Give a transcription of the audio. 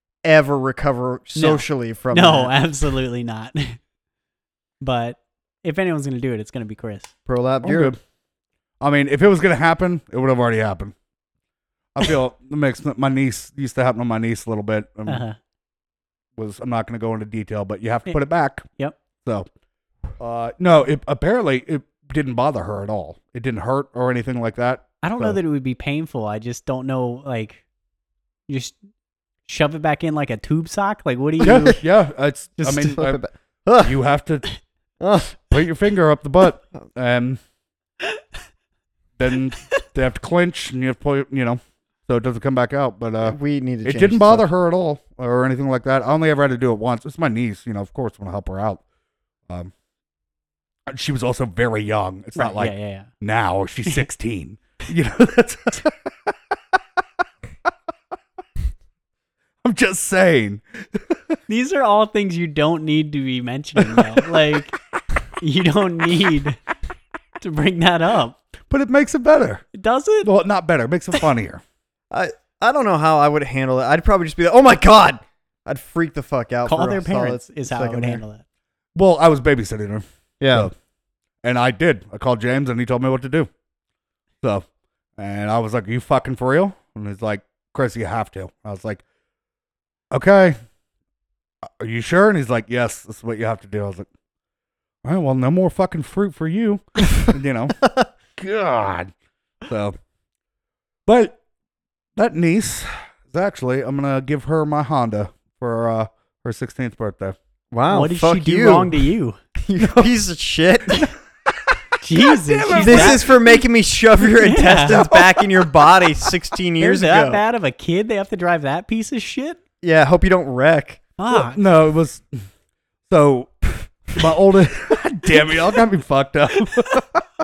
ever recover socially from No, that absolutely not. but if anyone's gonna do it, it's gonna be Chris. prolapse. I'm You're good. I mean, if it was gonna happen, it would have already happened. I feel the mix. My niece used to happen to my niece a little bit. Um, Uh-huh. Was I'm not gonna go into detail, but you have to Yeah. put it back. Yep. So, uh, no. It apparently it didn't bother her at all. It didn't hurt or anything like that. I don't So- know that it would be painful. I just don't know. Like, just shove it back in like a tube sock. Like, what do you? Yeah, yeah. It's. I Just mean, flip I- it back. Ugh, you have to ugh. put your finger up the butt, and then they have to clinch, and you have to put, you know, so it doesn't come back out. But uh, we need to. it change didn't the bother subject. her at all or anything like that. I only ever had to do it once. It's my niece, you know. Of course, want to help her out. Um, and she was also very young. It's Right, not like yeah, yeah, yeah. now she's sixteen. you know, that's. I'm just saying. These are all things you don't need to be mentioning. Though. like, you don't need to bring that up. But it makes it better. Does it? Well, not better. It makes it funnier. I I don't know how I would handle it. I'd probably just be like, oh my god. I'd freak the fuck out. Call for their a solid parents is how I second would there. handle it. well, I was babysitting her. Yeah. So- And I did. I called James and he told me what to do. So, and I was like, Are you fucking for real? And he's like, Chris, you have to. I was like, Okay. Are you sure? And he's like, Yes, this is what you have to do. I was like, All right, well, no more fucking fruit for you. you know, God. So, but that niece is actually, I'm going to give her my Honda for uh, her 16th birthday. Wow. what did Oh, fuck she do you. wrong to you? you piece of shit? Jesus, damn it, she's this that, is for making me shove your Yeah. intestines back in your body 16 they're years that ago. bad of a kid. They have to drive that piece of shit. Yeah, hope you don't wreck. Fuck. No, it was so my oldest. Damn it, y'all got me fucked up.